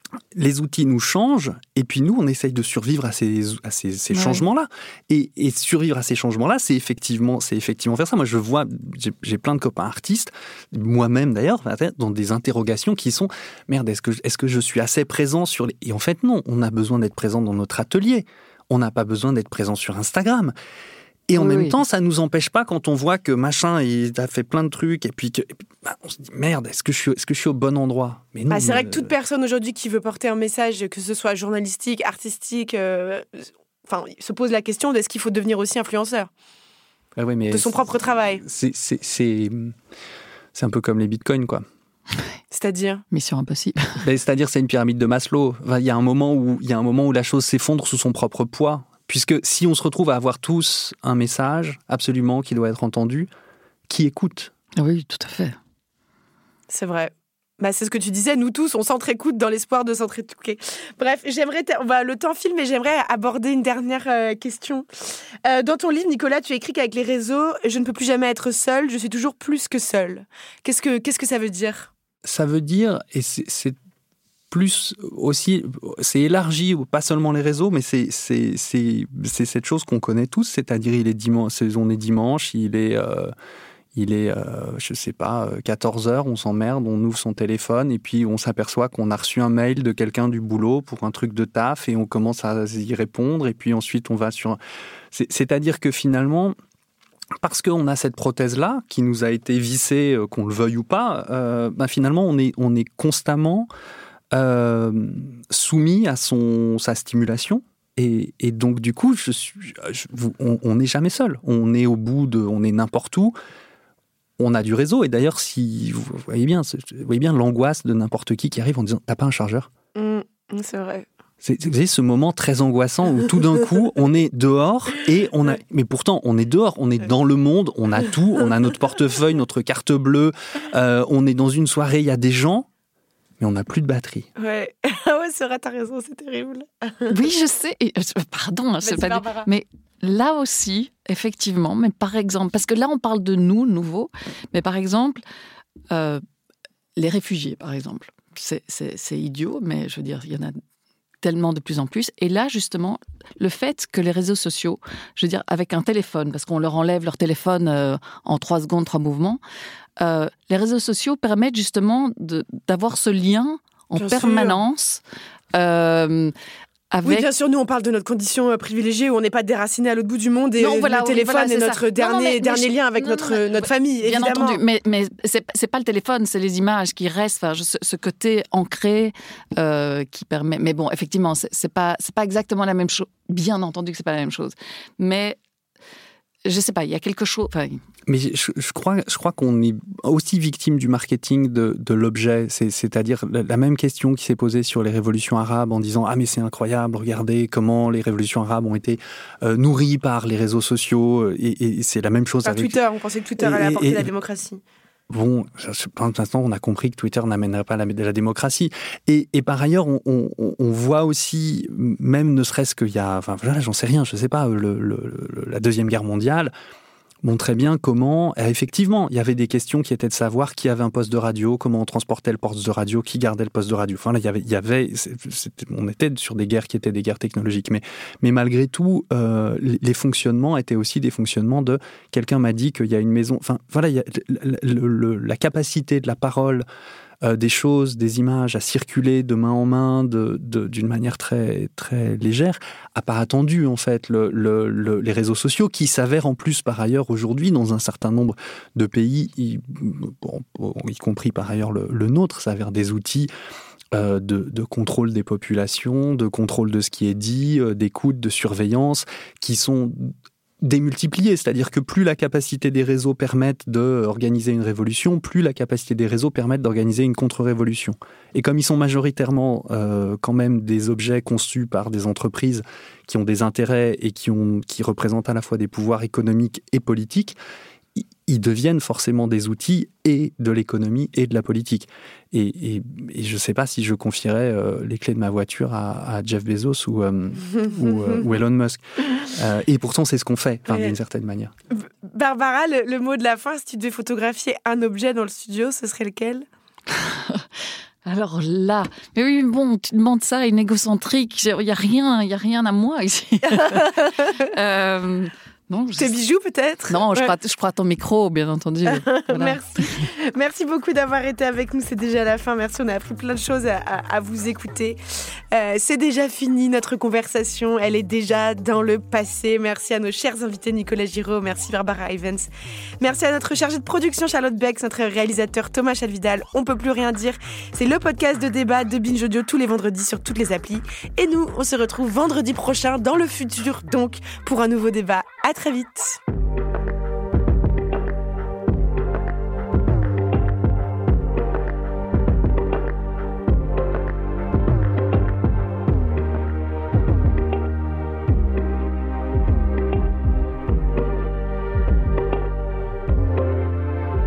les outils nous changent et puis nous, on essaye de survivre à ces, ces, changements-là. Et, survivre à ces changements-là, c'est effectivement, c'est effectivement faire ça. Moi, je vois, j'ai plein de copains artistes, moi-même d'ailleurs, dans des interrogations qui sont merde, est-ce que, est que je suis assez présent sur les. Et en fait, non, on a besoin d'être présent dans notre atelier. On n'a pas besoin d'être présent sur Instagram. Et en même temps, ça nous empêche pas quand on voit que machin, il a fait plein de trucs et puis que, bah, on se dit merde, est-ce que je suis, est-ce que je suis au bon endroit? Mais bah, c'est vrai que toute personne aujourd'hui qui veut porter un message, que ce soit journalistique, artistique, euh, enfin, se pose la question de est-ce qu'il faut devenir aussi influenceur? Ah mais de son propre travail. C'est c'est un peu comme les bitcoins quoi. C'est-à-dire? Mission impossible. C'est-à-dire c'est une pyramide de Maslow. Il y a un moment où il y a un moment où la chose s'effondre sous son propre poids. Puisque si on se retrouve à avoir tous un message absolument qui doit être entendu, qui écoute Oui, tout à fait. C'est vrai. Bah, c'est ce que tu disais, nous tous, on s'entre-écoute dans l'espoir de s'entre-écouter. Bref, j'aimerais, le temps file, mais j'aimerais aborder une dernière euh, question. Euh, dans ton livre, Nicolas, tu écris qu'avec les réseaux, je ne peux plus jamais être seul, je suis toujours plus que seul. Qu'est-ce que, qu'est-ce que ça veut dire? Ça veut dire, et c'est plus aussi, c'est élargi, pas seulement les réseaux, mais c'est cette chose qu'on connaît tous, c'est-à-dire il est dimanche, on est dimanche, il est, euh, il est, euh, je sais pas, 14 heures, on s'emmerde, on ouvre son téléphone et puis on s'aperçoit qu'on a reçu un mail de quelqu'un du boulot pour un truc de taf et on commence à y répondre et puis ensuite on va sur, c'est-à-dire que finalement parce qu'on a cette prothèse-là qui nous a été vissée, euh, qu'on le veuille ou pas, ben finalement on est, on est constamment euh, soumis à son, sa stimulation. Et, donc, du coup, je suis, on n'est jamais seul. On est au bout de. On est n'importe où. On a du réseau. Et d'ailleurs, si vous voyez bien, vous voyez bien l'angoisse de n'importe qui qui arrive en disant T'as pas un chargeur? Mmh, C'est vrai. C'est, vous voyez ce moment très angoissant où tout d'un coup on est dehors et on a mais pourtant on est dehors on est dans le monde on a tout on a notre portefeuille notre carte bleue euh, on est dans une soirée il y a des gens mais on n'a plus de batterie. Ouais, ah ouais c'est vrai, t'as raison, c'est terrible. oui, je sais. Et, euh, pardon, hein, c'est pas. Mais là aussi, effectivement, mais par exemple, parce que là on parle de nous, nouveaux, mais par exemple, euh, les réfugiés, par exemple. C'est idiot, mais je veux dire, il y en a tellement de plus en plus. Et là, justement, le fait que les réseaux sociaux, je veux dire, avec un téléphone, parce qu'on leur enlève leur téléphone euh, en trois secondes, trois mouvements, euh, les réseaux sociaux permettent justement d'avoir ce lien en permanence. Euh, oui, bien sûr, nous on parle de notre condition euh, privilégiée où on n'est pas déraciné à l'autre bout du monde et le téléphone est notre dernier, dernier lien avec notre, notre famille. Bien entendu, mais, mais c'est pas le téléphone, c'est les images qui restent, enfin, ce, côté ancré euh, qui permet. Mais bon, effectivement, c'est pas, pas exactement la même chose. Bien entendu que c'est pas la même chose. Mais je sais pas, il y a quelque chose. Mais je, crois, je crois qu'on est aussi victime du marketing de, de l'objet. C'est-à-dire la, même question qui s'est posée sur les révolutions arabes en disant ah mais c'est incroyable, regardez comment les révolutions arabes ont été euh, nourries par les réseaux sociaux et, c'est la même chose avec Twitter. On pensait que Twitter allait apporter la démocratie bon, pour l'instant, on a compris que Twitter n'amènerait pas la, la démocratie. Et, et par ailleurs, on, on, on, voit aussi, même ne serait-ce qu'il y a, enfin, j'en sais rien, je sais pas, le, le, la Deuxième Guerre mondiale, montrait bien comment, euh, effectivement, il y avait des questions qui étaient de savoir qui avait un poste de radio, comment on transportait le poste de radio, qui gardait le poste de radio. Enfin, là, il y avait, il y avait on était sur des guerres qui étaient des guerres technologiques, mais, mais malgré tout, euh, les fonctionnements étaient aussi des fonctionnements de. Quelqu'un m'a dit qu'il y a une maison. Enfin, voilà, la capacité de la parole euh, des choses, des images à circuler de main en main d'une manière très, très légère, a pas attendu en fait les réseaux sociaux qui s'avèrent en plus par ailleurs aujourd'hui dans un certain nombre de pays, y, compris par ailleurs le, nôtre, s'avèrent des outils euh, de, de, contrôle des populations, de contrôle de ce qui est dit, euh, d'écoute, de surveillance, qui sont démultiplier, c'est-à-dire que plus la capacité des réseaux permettent d'organiser une révolution, plus la capacité des réseaux permettent d'organiser une contre-révolution. Et comme ils sont majoritairement euh, quand même des objets conçus par des entreprises qui ont des intérêts et qui, ont, qui représentent à la fois des pouvoirs économiques et politiques, ils deviennent forcément des outils et de l'économie et de la politique. Et, je ne sais pas si je confierais euh, les clés de ma voiture à, Jeff Bezos ou, euh, euh, ou, Elon Musk. et pourtant, c'est ce qu'on fait, d'une certaine manière. Barbara, le, mot de la fin, si tu devais photographier un objet dans le studio, ce serait lequel? Alors là, mais oui, bon, tu demandes ça à une égocentrique. Il n'y a rien, il y a rien à moi ici. Non, Tes bijoux peut-être? Non, je, crois, je crois ton micro, bien entendu. Merci. Merci beaucoup d'avoir été avec nous. C'est déjà la fin. Merci, on a appris plein de choses à, vous écouter. Euh, c'est déjà fini notre conversation. Elle est déjà dans le passé. Merci à nos chers invités Nicolas Giraud. Merci Barbara Evans. Merci à notre chargée de production Charlotte Beck, notre réalisateur Thomas Chalvidal. On peut plus rien dire. C'est le podcast de débat de Binge Audio tous les vendredis sur toutes les applis. Et nous, on se retrouve vendredi prochain dans le futur donc pour un nouveau débat. À très vite.